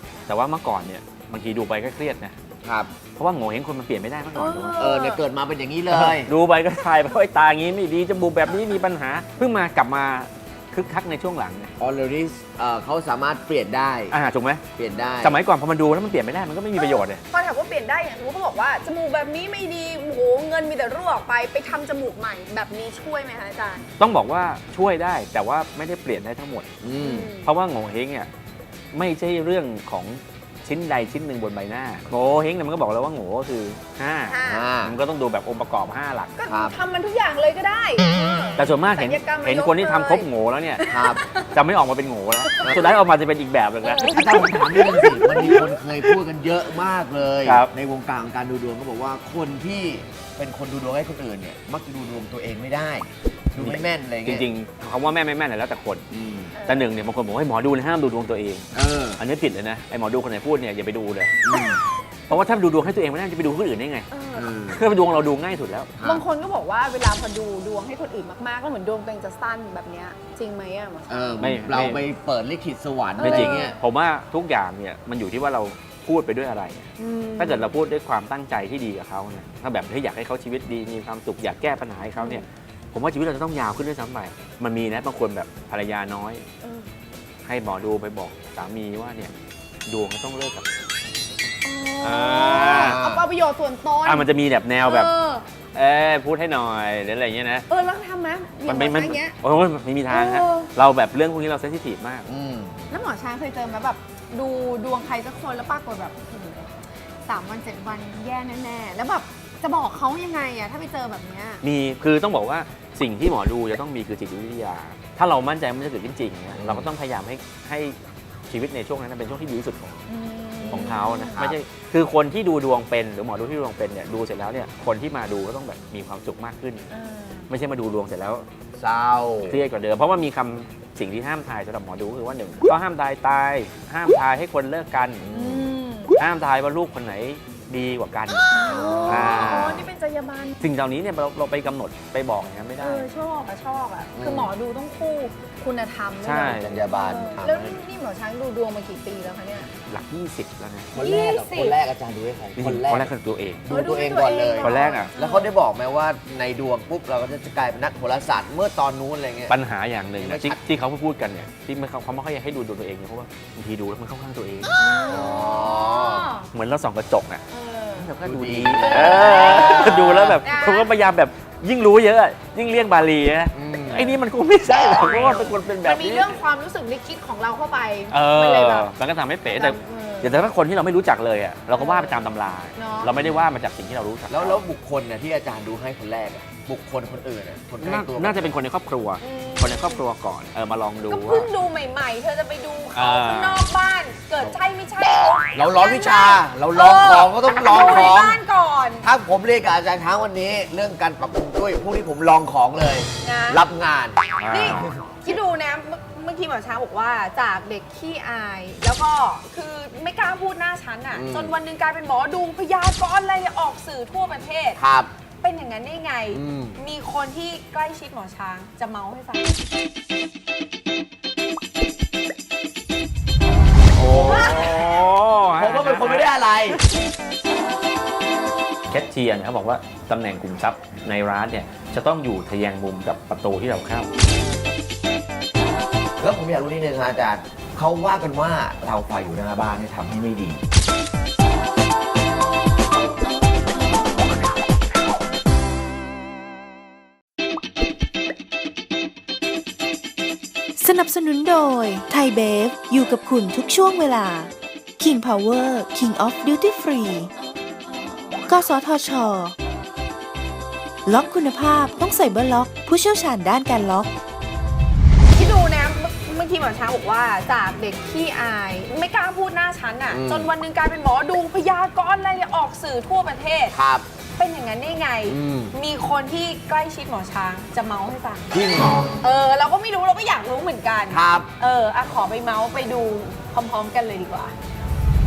แต่ว่าเมื่อก่อนเนี่ยบางทีดูไปก็เครียดนะครับ เพราะว่าโง่เฮงคนมันเปลี่ยนไม่ได้เมื่อก่อนถูกไหม เออเนี่ยเกิดมาเป็นอย่างนี้เลย ดูไปก็ทายไปว่าไอ้ตาอย่างนี้ไม่ดีจมูกแบบนี้มีปัญหาเพิ่งมากลับมา คึกคักในช่วงหลังเนี่ยออลเลสเขาสามารถเปลี่ยนได้อ่าถูกไหมเปลี่ยนได้สมัยก่อนพอมันดูแล้วมันเปลี่ยนไม่ได้มันก็ไม่มีประโยชน์เลยพอถามว่าเปลี่ยนได้อย่างรู้เขาบอกว่าจมูกแบบนี้ไม่ดีโอ้โหเงินมีแต่รั่วออกไปไปทำจมูกใหม่แบบนี้ช่วยไหมคะอาจารย์ต้องบอกว่าช่วยได้แต่ว่าไม่ได้เปลี่ยนได้ทั้งหมด อืม เพราะว่าโง่เฮงเนี่ยไม่ใช่เรื่องของ ชิ้นใดชิ้นหนึ่งบนใบหน้าโง่เฮงเนี่ยมันก็บอกแล้วว่าโง่ก็คือห้าห้า อ่า มันก็ต้องดูแบบองค์ประกอบ5หลัก ก็ครับ ทำมันทุกอย่างเลยก็ได้ แต่ส่วนมากเห็นศัลยกรรมเห็นยกคนที่ทำเลยครบโง่แล้วเนี่ยครับจะไม่ออกมาเป็นโง่แล้วสุดท้ายออกมาจะเป็นอีกแบบหนึ่งแล้วอาจารย์ผมถามนิดนึงสิมันมีคนเคยพูดกันเยอะมากเลย ครับ ในวงการของการดูดวงก็บอกว่าคนที่เป็นคนดูดวงให้คนอื่นเนี่ยมักจะดูดวงตัวเองไม่ได้ ดูไม่แม่นอะไรจเงี้ยริงๆคำว่าแม่นไม่แม่นเนี่ยแล้วแต่คน อืมแต่หนึ่งเนี่ยบางคนบอกว่าให้หมอดูนะห้ามดูดวงตัวเอง เออ อันนี้ผิดเลยนะไอหมอดูคนไหนพูดเนี่ยอย่าไปดูเลยอืมเพราะว่าถ้าดูดวงให้ตัวเองไม่ได้จะไปดูคนอื่นได้ไงเอเอออเพื่อไปดวงเราดูง่ายสุดแล้ว บางคนก็บอกว่าเวลาพอดูดวงให้คนอื่นมากๆก็เหมือนดวงตัวเองจะสั้นแบบเนี้ยจริงไหมอะหมอ เออไม่เราไม่ไปเปิดลิขิตสวรรค์ไม่อะไรจริงเงี้ยผมว่าทุกอย่างเนี่ยมันอยู่ที่ว่าเราพูดไปด้วยอะไรมถ้าเกิดเราพูดด้วยความตั้งใจที่ดีกับเขาเนี่ยถ้าแบบที่อยากให้เขาชีวิตดีมีความสุขอยากแก้ปัญหาให้เขาเนี่ย ผมว่าชีวิตเราจะต้องยาวขึ้นด้วยซ้ำไปมันมีนะบางคนแบบภรรยาน้อย เออให้หมอดูไปบอกสามีว่าเนี่ยดวงเขาต้องเลิกกับ อ๋ออ่าเอาเอาประโยชน์ส่วนตนอะมันจะมีแบบแนวแบบ เออเออพูดให้หน่อยหรืออะไรเงี้ยนะ เออแล้วทำไหมอย่างหมไม่อไม่ช้างเงี้ย โอ้ยไม่มีทางฮะเออ เราแบบเรื่องพวกนี้เราเซนซิทีฟมาก อืม แล้วหมอช้างเคยเจอไหมแบบ ดูดวงใครสักคนแล้วปรากฏแบบโอ้โหสามวันเจ็ดวันแย่แน่ๆแล้วแบบ จะบอกเขายังไงอะถ้าไปเจอแบบเนี้ย มีคือต้องบอกว่าสิ่งที่หมอดูจะต้องมีคือจิตวิทยา ถ้าเรามั่นใจว่ามันจะเกิดขึ้นจริงเนี่ยอืมเราก็ต้องพยายามให้ให้ชีวิตในช่วงนั้นเป็นช่วงที่ดีที่สุดของอืมของเขานะครับไม่ใช่คือคนที่ดูดวงเป็นหรือหมอดูที่ดูดวงเป็นเนี่ยดูเสร็จแล้วเนี่ยคนที่มาดูก็ต้องแบบมีความสุขมากขึ้นเออไม่ใช่มาดูดวงเสร็จแล้วเศร้าเครียดกว่าเดิมเพราะว่ามีคำสิ่งที่ห้ามทายสำหรับหมอดูก็คือว่าหนึ่งก็ห้ามทายตาย ห้ามทายให้คนเลิกกันอืมห้ามทายว่าลูกคนไหน ดีกว่ากันอ๋ออ่านี่เป็นจรรยาบรรณสิ่งเหล่านี้เนี่ยเราเราไปกำหนดไปบอกอย่างนั้นไม่เอได้ อชอบอะชอบอะคือหมอดูต้องคู่คุณธรรมด้วยใช่ นะจรรยาบรรณเออแล้วนี่หมอช้างดูดวงมากี่ปีแล้วคะเนี่ย หลัก 20 แล้วนะคนแรกอะยี่สิบ คนแรกอาจารย์ดูให้ใครคนแรคนแรกกคือตัวเอง ดูตัวเองก่อนเลย คนแรกอะ แล้วเขาได้บอกไหมว่าในดวงปุ๊บเราก็จะกลายเป็นนักโหราศาสตร์เมื่อตอนนู้นอะไรเงี้ย ปัญหาอย่างหนึ่งไม่นะที่ชัดที่เขาพูดกันเนี่ยที่ไม่เขาเขาไม่ค่อยอยากให้ดูดวงตัวเองเนี่ยเพราะว่าบางทีดูแล้วมันเข้าข้างตัวเอง อ๋อ เหมือนเราส่องกระจกอะเออแบบก็ดูดูดีดีเออดูแล้วแบบเขาก็พยายามแบบยิ่งรู้เยอะ ยิ่งเลี่ยงบาลีนะ อืม ไอ้นี่มันคงไม่ใช่หรอกเพราะว่าเป็นคนเป็นแบมับนมีนี้ เรื่องความรู้สึกนึกคิดของเราเข้าไปเอมัอเลยแบบมันก็ทำให้เป๋แต่เอออย่างแต่ถ้าคนที่เราไม่รู้จักเลยอะเราก็ว่าไปตามตำรา เนอะ เราไม่ได้ว่ามาจากสิ่งที่เรารู้จัก แล้วแล้วบุคคลเนี่ยที่อาจารย์ดูให้คนแรกอะ บุคคลคนอื่นอะคนใกล้น่าตัวน่าจะเป็นคนในครอบครัว อืม คนในครอบครัวก่อนเออมาลองดูก็ว่าเพิ่งดูใหม่ๆ เธอจะไปดูเขาอ่า ข้างนอกบ้าน เกิดใช่ไม่ใช่เราร้อนวิชา เราลองของก็ต้องลองดูขในองบ้านก่อน ถ้าผมเรียนกับอาจารย์ช้างวันนี้ เรื่องการปรับปรุงด้วยพวกนี้ผมลองของเลย นะ รับงาน นี่ คิดดูนะเมื่อเมื่อกี้หมอช้างบอกว่าจากเด็กขี้อาย แล้วก็คือไม่กล้าพูดหน้าชั้นอะ อืม จนวันหนึ่งกลายเป็นหมอดูพยากรณ์อะไรออกสื่อทั่วประเทศ ครับ เป็นอย่างนั้นได้ไง อืม มีคนที่ใกล้ชิดหมอช้างจะเมาให้ฟัง โอ้ผมว่าเป็นคนไม่ได้อะไร แคชเชียร์เนี่ยเขาบอกว่าตำแหน่งกลุ่มทรัพย์ในร้านเนี่ยจะต้องอยู่ทะแยงมุมกับประตูที่เราเข้า แล้วผมอยากรู้นิดนึงครับอาจารย์เขาว่ากันว่าเราไฟอยู่หน้าบ้านเนี่ยทำให้ไม่ดี สนับสนุนโดยไทยเบฟอยู่กับคุณทุกช่วงเวลา King Power King of Duty Free กสทช ล็อกคุณภาพต้องใส่เบอร์ล็อก ผู้เชี่ยวชาญด้านการล็อกคิดดูนะเมื่อเมื่อกี้หมอช้างบอกว่าจากเด็กขี้อาย ไม่กล้าพูดหน้าชั้นอะ อืม จนวันหนึ่งกลายเป็นหมอดูพยากรณ์อะไรออกสื่อทั่วประเทศ ครับ เป็นอย่างนั้นได้ไง อืม มีคนที่ใกล้ชิดหมอช้างจะเมาให้ฟัง จริงเหรอ เออ เราก็ไม่รู้เราก็อยากรู้เหมือนกันครับ เอออะขอไปเมาส์ไปดูพร้อมๆกันเลยดีกว่า